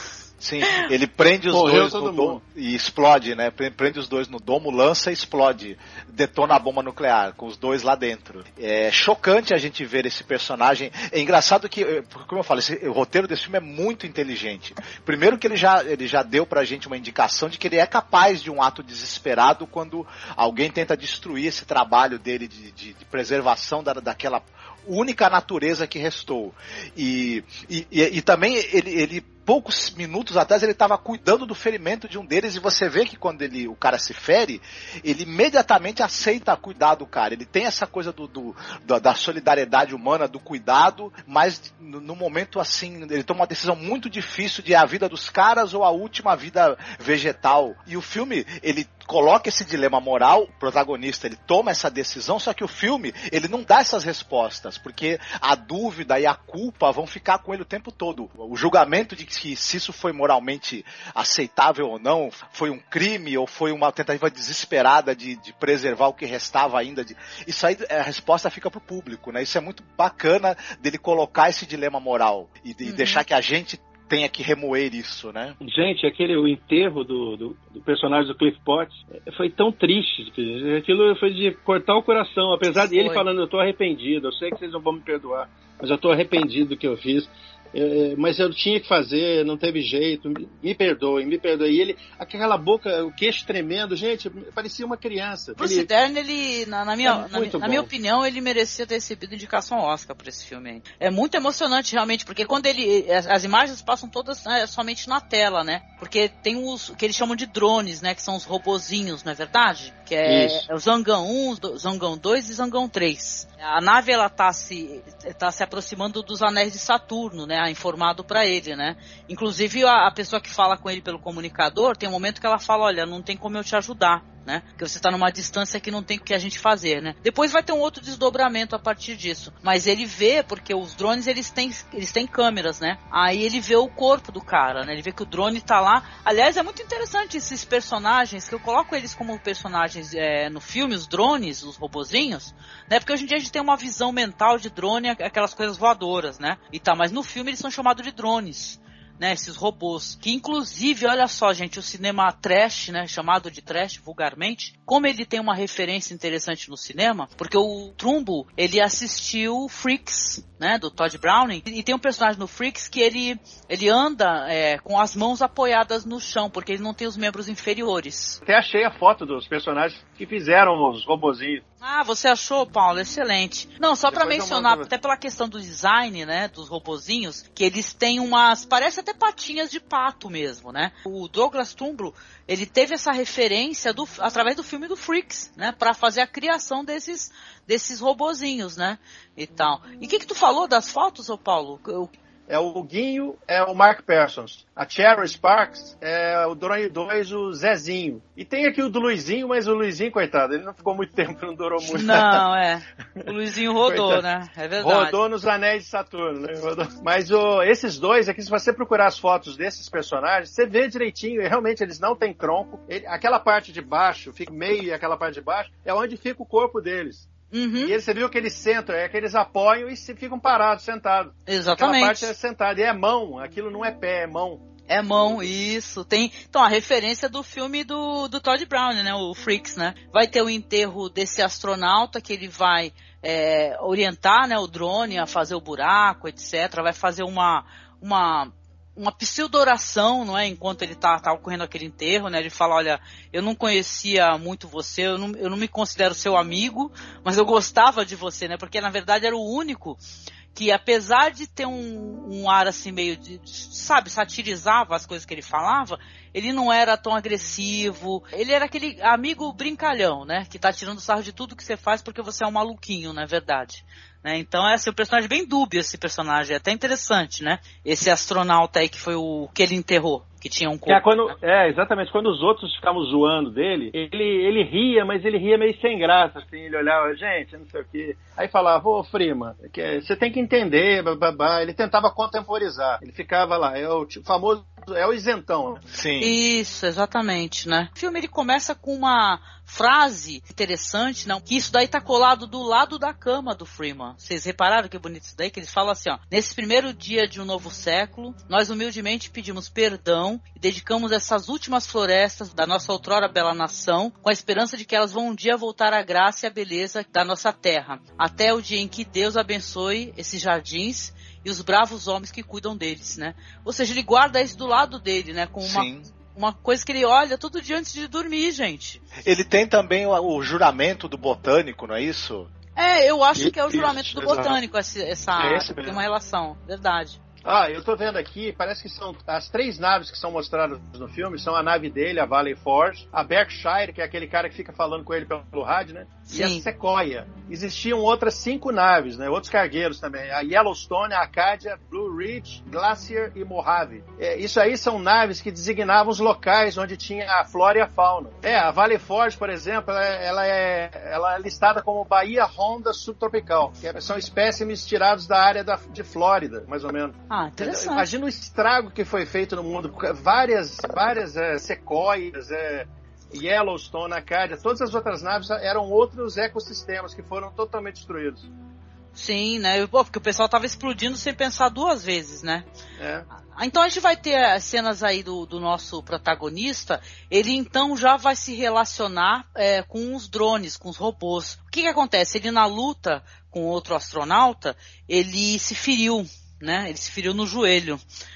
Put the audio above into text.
Sim, ele prende os Morreu dois no domo mundo. e explode, né? Pre- Prende os dois no domo, lança e explode. Detona a bomba nuclear, com os dois lá dentro. É chocante a gente ver esse personagem. É engraçado que, eh, como eu falo, esse- o roteiro desse filme é muito inteligente. Primeiro que ele já, ele já deu pra gente uma indicação de que ele é capaz de um ato desesperado quando alguém tenta destruir esse trabalho dele de, de- de preservação da, daquela única natureza que restou. E, e, e, e também ele, ele, poucos minutos atrás, ele estava cuidando do ferimento de um deles, e você vê que quando ele, o cara se fere, ele imediatamente aceita cuidar do cara. Ele tem essa coisa do, do- da, da solidariedade humana, do cuidado, mas no, no momento assim, ele toma uma decisão muito difícil de é a vida dos caras ou a última vida vegetal. E o filme, ele coloca esse dilema moral, o protagonista ele toma essa decisão, só que o filme ele não dá essas respostas, porque a dúvida e a culpa vão ficar com ele o tempo todo. O julgamento de que se isso foi moralmente aceitável ou não, foi um crime ou foi uma tentativa desesperada de, de preservar o que restava ainda. De... Isso aí a resposta fica pro público, né? Isso é muito bacana dele colocar esse dilema moral e, de- Uhum. deixar que a gente tenha que remoer isso, né? Gente, aquele o enterro do, do, do personagem do Cliff Potts eh, foi tão triste. que Aquilo foi de cortar o coração. Apesar de ele Foi. falando, eu tô arrependido, eu sei que vocês não vão me perdoar, mas eu tô arrependido do que eu fiz. Eh, mas eu tinha que fazer, não teve jeito, me, perdoe, me perdoe. E ele, aquela boca, o queixo tremendo, gente, parecia uma criança. Bruce Ele- Dern, ele, na, na minha, É na, na minha opinião, ele merecia ter recebido indicação Oscar por esse filme aí. É muito emocionante, realmente, porque quando ele. As, as imagens passam todas né, somente na tela, né? Porque tem os o que eles chamam de drones, né? Que são os robozinhos, não é verdade? Que é, Isso. o Zangão 1, do- Zangão 2 e Zangão 3. A nave, ela tá se, tá se aproximando dos anéis de Saturno, né? Informado pra ele, né? Inclusive, a, a pessoa que fala com ele pelo comunicador, tem um momento que ela fala, olha, não tem como eu te ajudar né? Porque você está numa distância que não tem o que a gente fazer, né? Depois vai ter um outro desdobramento a partir disso. Mas ele vê, porque os drones eles têm, eles têm câmeras, né? Aí ele vê o corpo do cara, né? Ele vê que o drone tá lá. Aliás, é muito interessante esses personagens, que eu coloco eles como personagens é, no filme, os drones, os robozinhos, né? Porque hoje em dia a gente tem uma visão mental de drone, aquelas coisas voadoras, né? E tá, mas no filme eles são chamados de drones né, esses robôs, que inclusive, olha só, gente, o cinema trash, né, chamado de trash vulgarmente, como ele tem uma referência interessante no cinema, porque o Trumbo, ele assistiu Freaks, né, do Todd Browning, e tem um personagem no Freaks que ele, ele anda é, com as mãos apoiadas no chão, porque ele não tem os membros inferiores. Até achei a foto dos personagens que fizeram os robozinhos. Ah, você achou, Paulo? Excelente. Não, só eu mencionar, até pela questão do design, né, dos robozinhos, que eles têm umas, parece até patinhas de pato mesmo, né? O Douglas Tumbro, ele teve essa referência do, através do filme do Freaks, né, Pra fazer a criação desses desses robozinhos, né, e tal. E o que que tu falou das fotos, ô Paulo? Eu- é o Guinho, é o Mark Parsons. A Cherry Sparks é o Drone 2, o Zezinho. E tem aqui o do Luizinho, mas o Luizinho, coitado, ele não ficou muito tempo, não durou muito. Não, é. O Luizinho rodou, Coitado. né? É verdade. Rodou nos anéis de Saturno, né? Rodou. Mas o, esses dois aqui, se você procurar as fotos desses personagens, você vê direitinho, e realmente eles não têm tronco. Ele- aquela parte de baixo, fica meio e aquela parte de baixo, é onde fica o corpo deles. Uhum. E você viu que eles sentam, é que eles apoiam e se ficam parados, sentados. Aquela Exatamente. parte é sentada, e é mão, aquilo não é pé, é mão. É mão, isso. Tem. Então, a referência do filme do, do Todd Brown, né? O Freaks, né? Vai ter o enterro desse astronauta que ele vai é, orientar né, o drone a fazer o buraco, etc. Vai fazer uma. uma uma pseudo-oração, não é? Enquanto ele tá, tá ocorrendo aquele enterro, né? Ele fala, olha, eu não conhecia muito você, eu não, eu não me considero seu amigo, mas eu gostava de você, né? Porque na verdade era o único que apesar de ter um, um ar assim meio de, sabe, satirizava as coisas que ele falava, ele não era tão agressivo. Ele era aquele amigo brincalhão, né? Que tá tirando sarro de tudo que você faz porque você é um maluquinho, na verdade. Né? Então é assim, um personagem bem dúbio esse personagem, é até interessante, né? Esse astronauta aí que foi o que ele enterrou, que tinha um Que é, corpo. quando, é, exatamente. Quando os outros ficavam zoando dele, ele, ele ria, mas ele ria meio sem graça, assim. Ele olhava, gente, não sei o quê. Aí falava, ô, Frima, que você tem que entender, babá. Ele tentava contemporizar. Ele ficava lá, é o tipo, famoso, é o isentão. né? Sim. Isso, exatamente, né? O filme ele começa com uma frase interessante, não? Que isso daí tá colado do lado da cama do Freeman. Vocês repararam que bonito isso daí? Que eles falam assim, ó. Nesse primeiro dia de um novo século, nós humildemente pedimos perdão e dedicamos essas últimas florestas da nossa outrora bela nação com a esperança de que elas vão um dia voltar à graça e à beleza da nossa terra. Até o dia em que Deus abençoe esses jardins e os bravos homens que cuidam deles, né? Ou seja, ele guarda isso do lado dele, né? Com uma, Sim. uma coisa que ele olha todo dia antes de dormir, gente. Ele tem também o, o juramento do botânico, não é isso? É, eu acho que é o Isso, juramento do exato. botânico, essa, essa É tem uma relação, verdade. Ah, eu tô vendo aqui, parece que são as três naves que são mostradas no filme, são a nave dele, a Valley Forge, a Berkshire, que é aquele cara que fica falando com ele pelo rádio, né? E a Sim. Sequoia. Existiam outras cinco naves, né? Outros cargueiros também. A Yellowstone, a Acadia, Blue Ridge, Glacier e Mojave. É, isso aí são naves que designavam os locais onde tinha a flora e a fauna. É, a Valley Forge, por exemplo, ela, é, ela é listada como Bahia Honda subtropical, que é- são espécimes tirados da área da, de Flórida, mais ou menos. Ah, interessante. Imagina o estrago que foi feito no mundo. Várias, várias é, sequoias, é, Yellowstone, Acadia, todas as outras naves eram outros ecossistemas que foram totalmente destruídos. Sim, né? Pô, porque o pessoal tava explodindo sem pensar duas vezes, né? É. Ah, Então a gente vai ter as cenas aí do, do nosso protagonista. Ele então já vai se relacionar é, com os drones, com os robôs. O que, que acontece? Ele na luta com outro astronauta, ele se feriu, né? Ele se feriu no joelho.